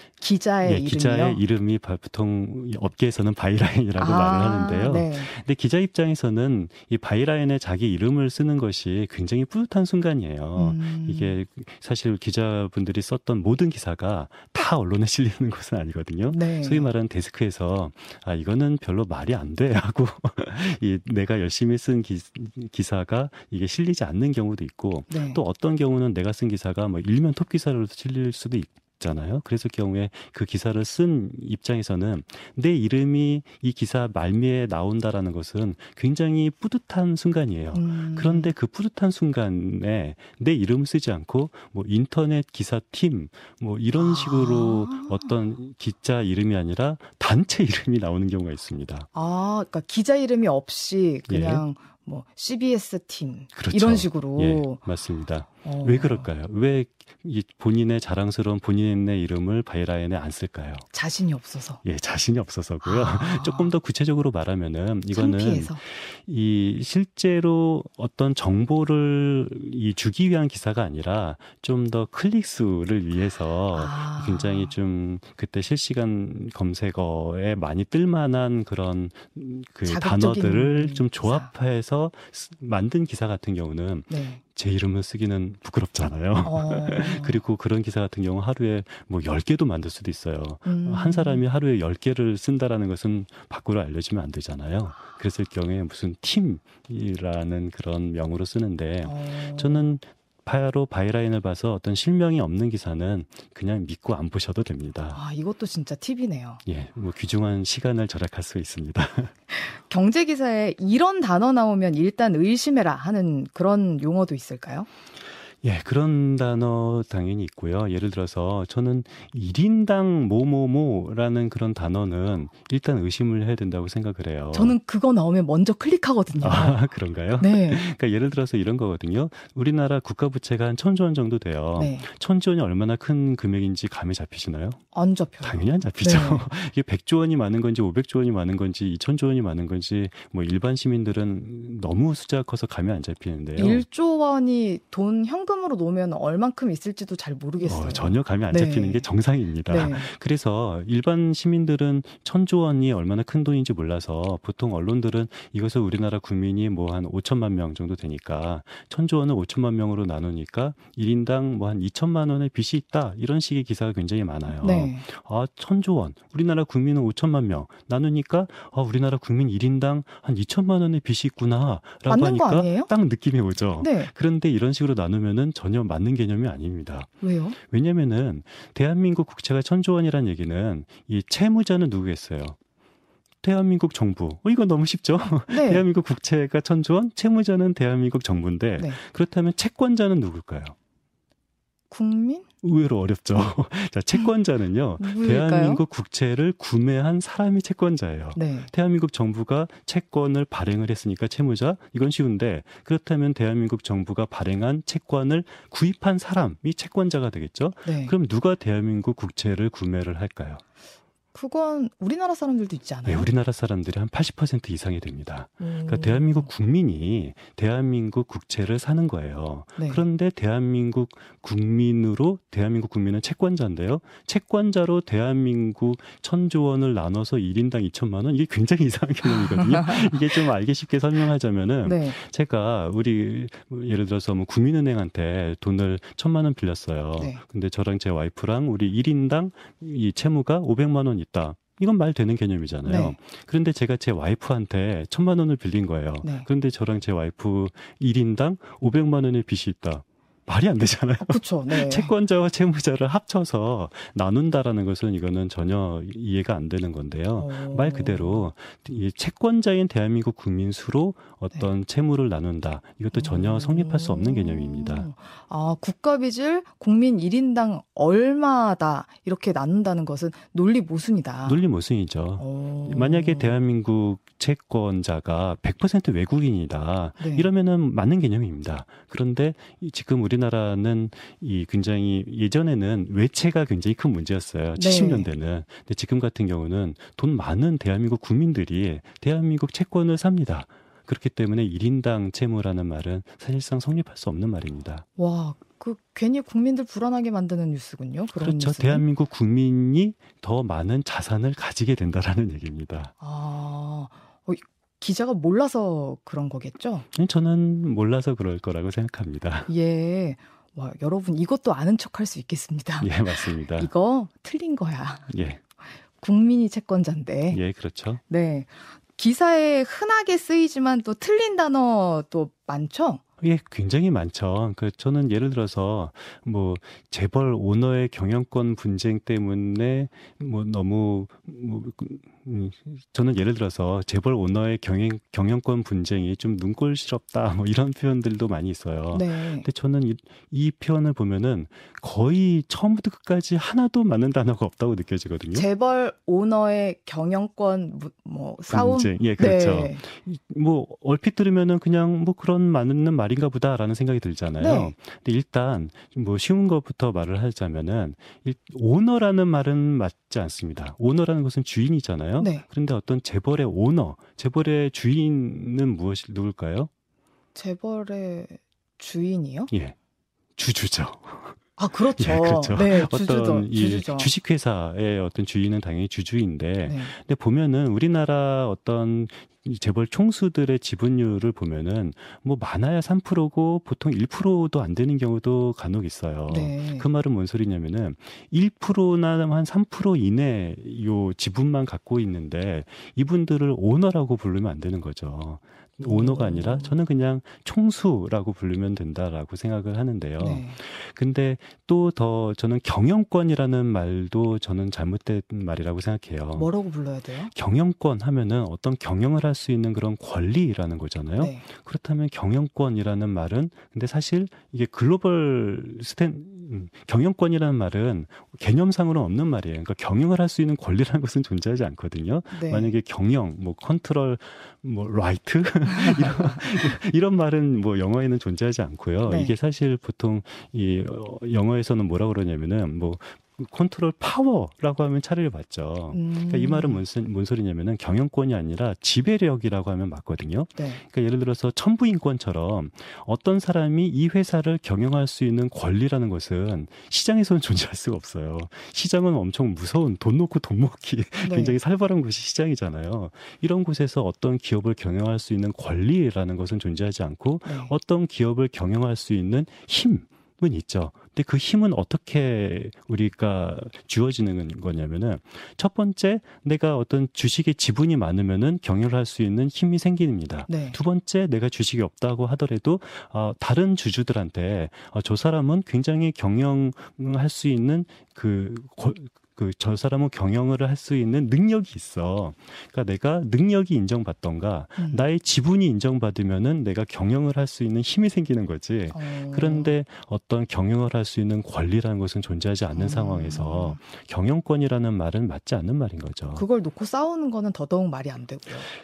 기자의 예, 이름이요? 기자의 이름이 보통 업계에서는 바이라인이라고 아, 말을 하는데요. 네. 근데 기자 입장에서는 이 바이라인에 자기 이름을 쓰는 것이 굉장히 뿌듯한 순간이에요. 음. 이게 사실 기자분들이 썼던 모든 기사가 다 언론에 실리는 것은 아니거든요. 네. 소위 말하는 데스크에서 아 이거는 별로 말이 안 돼 하고 이 내가 열심히 쓴 기, 기사가 이게 실리지 않는 경우도 있고 네. 또 어떤 경우는 내가 쓴 기사가 뭐 일면 톱 기사로 실릴 수도 있고 잖아요. 그래서 경우에 그 기사를 쓴 입장에서는 내 이름이 이 기사 말미에 나온다라는 것은 굉장히 뿌듯한 순간이에요. 음. 그런데 그 뿌듯한 순간에 내 이름을 쓰지 않고 뭐 인터넷 기사 팀 뭐 이런 식으로 아. 어떤 기자 이름이 아니라 단체 이름이 나오는 경우가 있습니다. 아, 그러니까 기자 이름이 없이 그냥 예. 뭐 CBS 팀 그렇죠. 이런 식으로 예, 맞습니다. 어. 왜 그럴까요? 왜 본인의 자랑스러운 본인의 이름을 바이라인에 안 쓸까요? 자신이 없어서. 예, 자신이 없어서고요. 아. 조금 더 구체적으로 말하면은 이거는 창피해서. 이 실제로 어떤 정보를 이 주기 위한 기사가 아니라 좀 더 클릭 수를 위해서 아. 굉장히 좀 그때 실시간 검색어에 많이 뜰만한 그런 그 단어들을 좀 조합해서 만든 기사 같은 경우는 네. 제 이름을 쓰기는 부끄럽잖아요. 어. 그리고 그런 기사 같은 경우 하루에 뭐 10개도 만들 수도 있어요. 음. 한 사람이 하루에 10개를 쓴다라는 것은 밖으로 알려지면 안 되잖아요. 그랬을 경우에 무슨 팀이라는 그런 명으로 쓰는데 어. 저는 바로 바이라인을 봐서 어떤 실명이 없는 기사는 그냥 믿고 안 보셔도 됩니다. 아, 이것도 진짜 팁이네요. 예, 뭐 귀중한 시간을 절약할 수 있습니다. 경제 기사에 이런 단어 나오면 일단 의심해라 하는 그런 용어도 있을까요? 예, 그런 단어 당연히 있고요. 예를 들어서 저는 1인당 뭐뭐뭐라는 그런 단어는 일단 의심을 해야 된다고 생각을 해요. 저는 그거 나오면 먼저 클릭하거든요. 아, 그런가요? 네. 그러니까 예를 들어서 이런 거거든요. 우리나라 국가 부채가 한 천조 원 정도 돼요. 네. 천조 원이 얼마나 큰 금액인지 감이 잡히시나요? 안 잡혀요. 당연히 안 잡히죠. 네. 이게 100조 원이 많은 건지 500조 원이 많은 건지 2천조 원이 많은 건지 뭐 일반 시민들은 너무 숫자가 커서 감이 안 잡히는데요. 1조 원이 돈 현금 현금으로 놓으면 얼만큼 있을지도 잘 모르겠어요. 어, 전혀 감이 안 잡히는 네. 게 정상입니다. 네. 그래서 일반 시민들은 천조 원이 얼마나 큰 돈인지 몰라서 보통 언론들은 이것을 우리나라 국민이 뭐 한 5천만 명 정도 되니까 천조 원을 5천만 명으로 나누니까 1인당 뭐 한 2천만 원의 빚이 있다 이런 식의 기사가 굉장히 많아요. 네. 아 천조 원 우리나라 국민은 5천만 명 나누니까 아 우리나라 국민 1인당 한 2천만 원의 빚이 있구나라고 하니까 딱 느낌이 오죠. 네. 그런데 이런 식으로 나누면 개념은 전혀 맞는 개념이 아닙니다. 왜요? 왜냐면은 대한민국 국채가 천조 원이라는 얘기는 이 채무자는 누구겠어요? 대한민국 정부. 어, 이거 너무 쉽죠? 네. 대한민국 국채가 천조 원, 채무자는 대한민국 정부인데 네. 그렇다면 채권자는 누굴까요? 국민? 의외로 어렵죠. 자, 채권자는요. 대한민국 국채를 구매한 사람이 채권자예요. 네. 대한민국 정부가 채권을 발행을 했으니까 채무자 이건 쉬운데 그렇다면 대한민국 정부가 발행한 채권을 구입한 사람이 채권자가 되겠죠. 네. 그럼 누가 대한민국 국채를 구매를 할까요? 그건 우리나라 사람들도 있지 않아요? 네, 우리나라 사람들이 한 80% 이상이 됩니다. 음. 그러니까 대한민국 국민이 대한민국 국채를 사는 거예요. 네. 그런데 대한민국 국민으로 대한민국 국민은 채권자인데요. 채권자로 대한민국 천조 원을 나눠서 1인당 2천만 원 이게 굉장히 이상한 개념이거든요. 이게 좀 알기 쉽게 설명하자면은 네. 제가 우리 예를 들어서 뭐 국민은행한테 돈을 천만 원 빌렸어요. 네. 근데 저랑 제 와이프랑 우리 1인당 이 채무가 500만 원 있다. 이건 말 되는 개념이잖아요. 네. 그런데 제가 제 와이프한테 천만 원을 빌린 거예요. 네. 그런데 저랑 제 와이프 1인당 500만 원의 빚이 있다. 말이 안 되잖아요. 그렇죠. 네. 채권자와 채무자를 합쳐서 나눈다라는 것은 이거는 전혀 이해가 안 되는 건데요. 오. 말 그대로 이 채권자인 대한민국 국민 수로 어떤 네. 채무를 나눈다. 이것도 전혀 성립할 수 없는 개념입니다. 아, 국가 빚을 국민 1인당 얼마다 이렇게 나눈다는 것은 논리 모순이다. 논리 모순이죠. 오. 만약에 대한민국 채권자가 100% 외국인이다. 네. 이러면은 맞는 개념입니다. 그런데 지금 우리 우리나라는 이 굉장히 예전에는 외채가 굉장히 큰 문제였어요. 70년대는. 근데 지금 같은 경우는 돈 많은 대한민국 국민들이 대한민국 채권을 삽니다. 그렇기 때문에 1인당 채무라는 말은 사실상 성립할 수 없는 말입니다. 와, 그 괜히 국민들 불안하게 만드는 뉴스군요. 그렇죠. 뉴스는? 대한민국 국민이 더 많은 자산을 가지게 된다라는 얘기입니다. 아, 어, 기자가 몰라서 그런 거겠죠? 저는 몰라서 그럴 거라고 생각합니다. 예. 와, 여러분 이것도 아는 척 할 수 있겠습니다. 예, 맞습니다. 이거 틀린 거야. 예. 국민이 채권자인데. 예, 그렇죠. 네. 기사에 흔하게 쓰이지만 또 틀린 단어 또 많죠? 예, 굉장히 많죠. 그 저는 예를 들어서 뭐 재벌 오너의 경영권 분쟁 때문에 뭐 너무 저는 예를 들어서 재벌 오너의 경영 경영권 분쟁이 좀 눈꼴시럽다 뭐 이런 표현들도 많이 있어요. 네. 근데 저는 이, 이 표현을 보면은 거의 처음부터 끝까지 하나도 맞는 단어가 없다고 느껴지거든요. 재벌 오너의 경영권 뭐 싸움 분쟁. 예, 그렇죠. 네. 뭐 얼핏 들으면은 그냥 뭐 그런 맞는 말인가 보다라는 생각이 들잖아요. 네. 근데 일단 뭐 쉬운 것부터 말을 하자면은 오너라는 말은 맞지 않습니다. 오너라는 것은 주인이잖아요. 네. 그런데 어떤 재벌의 오너, 재벌의 주인은 무엇이 누굴까요? 재벌의 주인이요? 예. 주주죠. 아, 그렇죠. 예, 그렇죠. 네, 주주죠. 어떤 이 주식회사의 어떤 주인은 당연히 주주인데, 네. 근데 보면은 우리나라 어떤 재벌 총수들의 지분율을 보면은 뭐 많아야 3%고 보통 1%도 안 되는 경우도 간혹 있어요. 네. 그 말은 뭔 소리냐면은 1%나 한 3% 이내 요 지분만 갖고 있는데 이분들을 오너라고 부르면 안 되는 거죠. 오너가 아니라 저는 그냥 총수라고 부르면 된다라고 생각을 하는데요. 네. 근데 또 더 저는 경영권이라는 말도 저는 잘못된 말이라고 생각해요. 뭐라고 불러야 돼요? 경영권 하면은 어떤 경영을 할 수 있는 그런 권리라는 거잖아요. 네. 그렇다면 경영권이라는 말은 근데 사실 이게 글로벌 스탠 음, 경영권이라는 말은 개념상으로는 없는 말이에요. 그러니까 경영을 할 수 있는 권리라는 것은 존재하지 않거든요. 네. 만약에 경영, 뭐 컨트롤, 뭐 라이트 이런, 이런 말은 뭐 영어에는 존재하지 않고요. 네. 이게 사실 보통 이 어, 영어에서는 뭐라 그러냐면은 뭐 컨트롤 파워라고 하면 차례를 받죠. 음. 그러니까 이 말은 뭔, 뭔 소리냐면은 경영권이 아니라 지배력이라고 하면 맞거든요. 네. 그러니까 예를 들어서 천부인권처럼 어떤 사람이 이 회사를 경영할 수 있는 권리라는 것은 시장에서는 존재할 수가 없어요. 시장은 엄청 무서운 돈 놓고 돈 먹기 네. 굉장히 살벌한 곳이 시장이잖아요. 이런 곳에서 어떤 기업을 경영할 수 있는 권리라는 것은 존재하지 않고 네. 어떤 기업을 경영할 수 있는 힘 힘은 있죠. 근데 그 힘은 어떻게 우리가 주어지는 거냐면은 첫 번째 내가 어떤 주식의 지분이 많으면은 경영을 할 수 있는 힘이 생깁니다. 네. 두 번째 내가 주식이 없다고 하더라도 어, 다른 주주들한테 어, 저 사람은 굉장히 경영할 수 있는 그 그 저 사람은 경영을 할 수 있는 능력이 있어. 그러니까 내가 능력이 인정받던가 음. 나의 지분이 인정받으면은 내가 경영을 할 수 있는 힘이 생기는 거지. 어. 그런데 어떤 경영을 할 수 있는 권리라는 것은 존재하지 않는 어. 상황에서 경영권이라는 말은 맞지 않는 말인 거죠. 그걸 놓고 싸우는 거는 더더욱 말이 안 되고요.